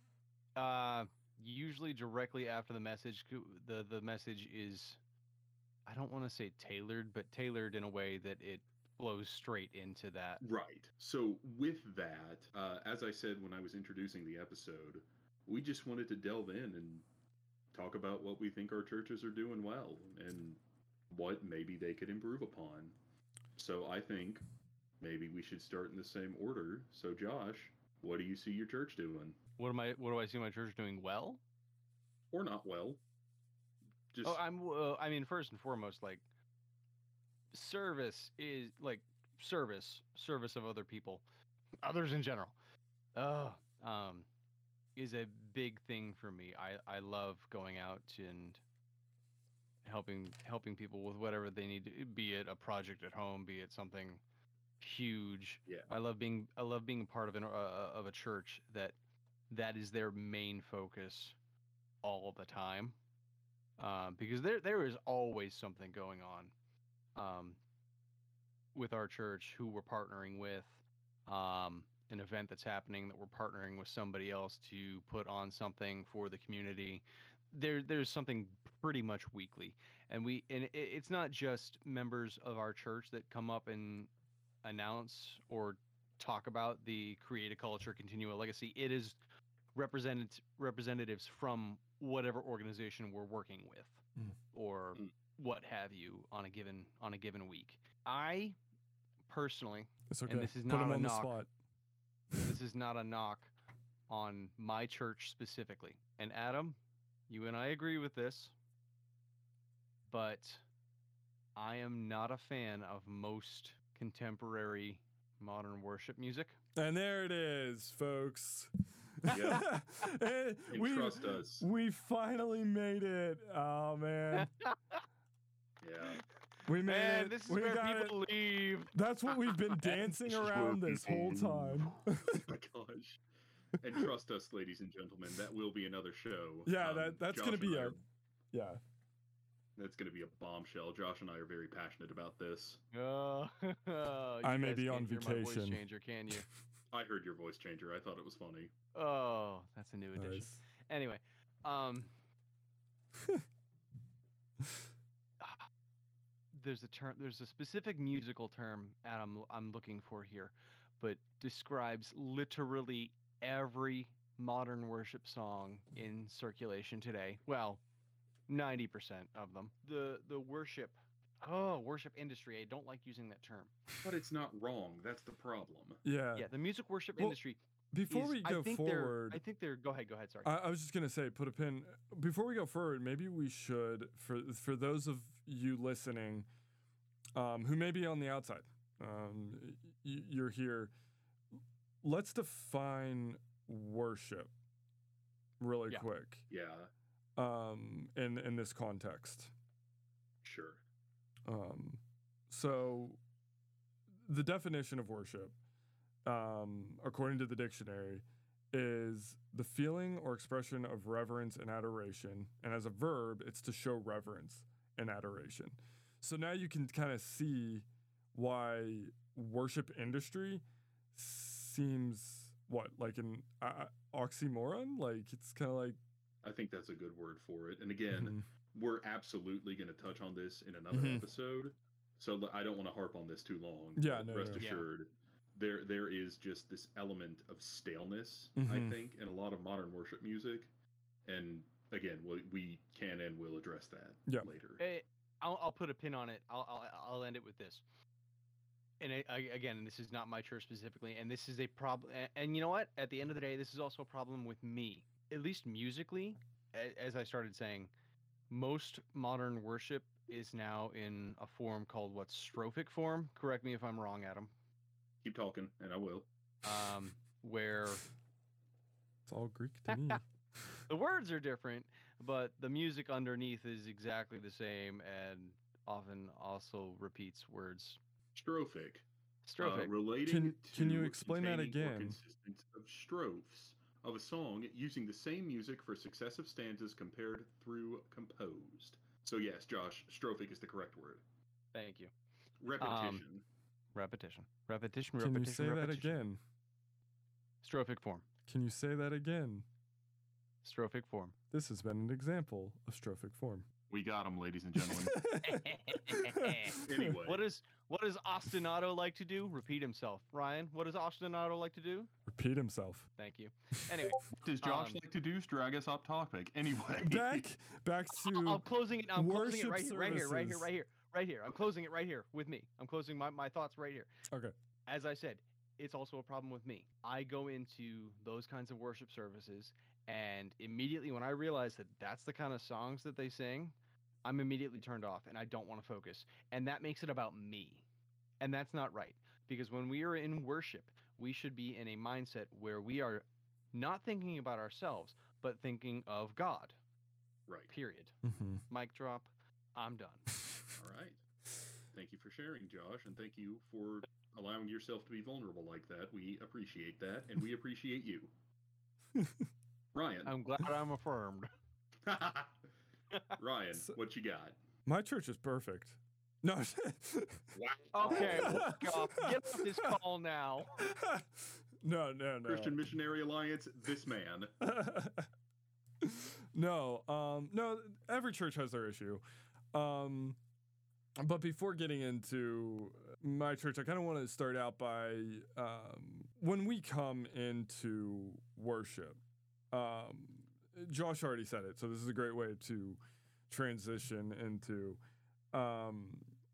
Uh usually directly after the message the the message is I don't want to say tailored, but tailored in a way that it flows straight into that. Right. So with that, uh, as I said when I was introducing the episode, we just wanted to delve in and talk about what we think our churches are doing well and what maybe they could improve upon. So I think maybe we should start in the same order. So Josh, what do you see your church doing? What am I what do I see my church doing well? Or not well? Just Oh, I'm. Uh, I mean, first and foremost, like service is like service, service of other people, others in general. Uh, um, is a big thing for me. I I love going out and helping helping people with whatever they need. To, be it a project at home, be it something huge. Yeah. I love being I love being a part of an uh, of a church that that is their main focus all the time um, because there there is always something going on um, with our church who we're partnering with um, an event that's happening that we're partnering with somebody else to put on something for the community. There there's something pretty much weekly and we and it, it's not just members of our church that come up and announce or talk about the create a culture continue a legacy. It is represented representatives from whatever organization we're working with Mm. or Mm. what have you on a given on a given week i personally It's okay. this is not him a on the knock. spot. this is not a knock on my church specifically and adam you and i agree with this but i am not a fan of most contemporary modern worship music And there it is, folks. Yeah. We trust us. we finally made it. Oh man, Yeah. we made Man, it. this is we where got it. people leave. That's what we've been dancing This is where around this whole time. oh my gosh. And trust us, ladies and gentlemen, that will be another show. Yeah, Um, that- that's Josh gonna be I a- are- yeah. That's going to be a bombshell. Josh and I are very passionate about this. Oh, you I may guys be on can't hear my voice vacation. changer, can you? I heard your voice changer. I thought it was funny. Oh, that's a new addition. Nice. Anyway, um, there's a term, there's a specific musical term, Adam, I'm looking for here, but describes literally every modern worship song in circulation today. Well, 90% of them. The the worship, oh, worship industry. I don't like using that term. But it's not wrong. That's the problem. Yeah. Yeah, the music worship Well, industry. Before is- we I go think forward, I think they're. Go ahead. Go ahead. Sorry. I, I was just gonna say, put a pin. Before we go forward, maybe we should for for those of you listening, um, who may be on the outside, um, y- you're here. Let's define worship really Yeah. quick. Yeah, Um, in in this context. sure. Um, so, the definition of worship, um, according to the dictionary, is the feeling or expression of reverence and adoration. And as a verb, it's to show reverence and adoration. So now you can kind of see why worship industry seems what like an uh, oxymoron. Like it's kind of like I think that's a good word for it. And again, mhm, we're absolutely going to touch on this in another Mhm. episode. So I don't want to harp on this too long. Yeah, no, rest no. Yeah. assured, there there is just this element of staleness, I Mhm. think, in a lot of modern worship music, and again, we, we can and will address that Yeah. later. Eh, I'll, I'll put a pin on it. I'll, I'll, I'll end it with this. And I, I, again, this is not my church specifically, and this is a problem. And you know what? At the end of the day, this is also a problem with me. At least musically, as I started saying, most modern worship is now in a form called what strophic form. Correct me if I'm wrong, Adam. Keep talking, and I will. Um, where It's all Greek to me. the words are different, but the music underneath is exactly the same, and often also repeats words. Strophic. Strophic. Uh, relating Can- can you explain that again? consistent of strophes of a song using the same music for successive stanzas compared through composed. So yes, Josh, strophic is the correct word. Thank you. Repetition. Um, repetition. Repetition. Can you repetition. say that repetition. again? Strophic form. Can you say that again? Strophic form. This has been an example of strophic form. we got him, ladies and gentlemen. anyway, what is what does ostinato like to do? Repeat himself. Ryan, what does ostinato like to do? Repeat himself. Thank you. Anyway, does Josh um, like to do? Drag us off topic. Anyway, Back, back I- to I'm closing it. I'm closing it right here, right here, right here, right here, right here. I'm closing it right here with me. I'm closing my, my thoughts right here. Okay. As I said, it's also a problem with me. I go into those kinds of worship services, and immediately when I realize that that's the kind of songs that they sing, I'm immediately turned off, and I don't want to focus. And that makes it about me, and that's not right. Because when we are in worship, we should be in a mindset where we are not thinking about ourselves, but thinking of God. right. Period. Mhm. Mic drop. I'm done. All right. Thank you for sharing, Josh, and thank you for allowing yourself to be vulnerable like that. We appreciate that, and we appreciate you. Ryan. I'm glad I'm affirmed. Ryan, So- what you got? My church is perfect. No. Okay, walk. Get off this call now. no, no, no. Christian Missionary Alliance, this man. no, um, no. Every church has their issue, um, but before getting into my church, I kind of want to start out by um, when we come into worship. Um, Josh already said it, so this is a great way to transition into. Um,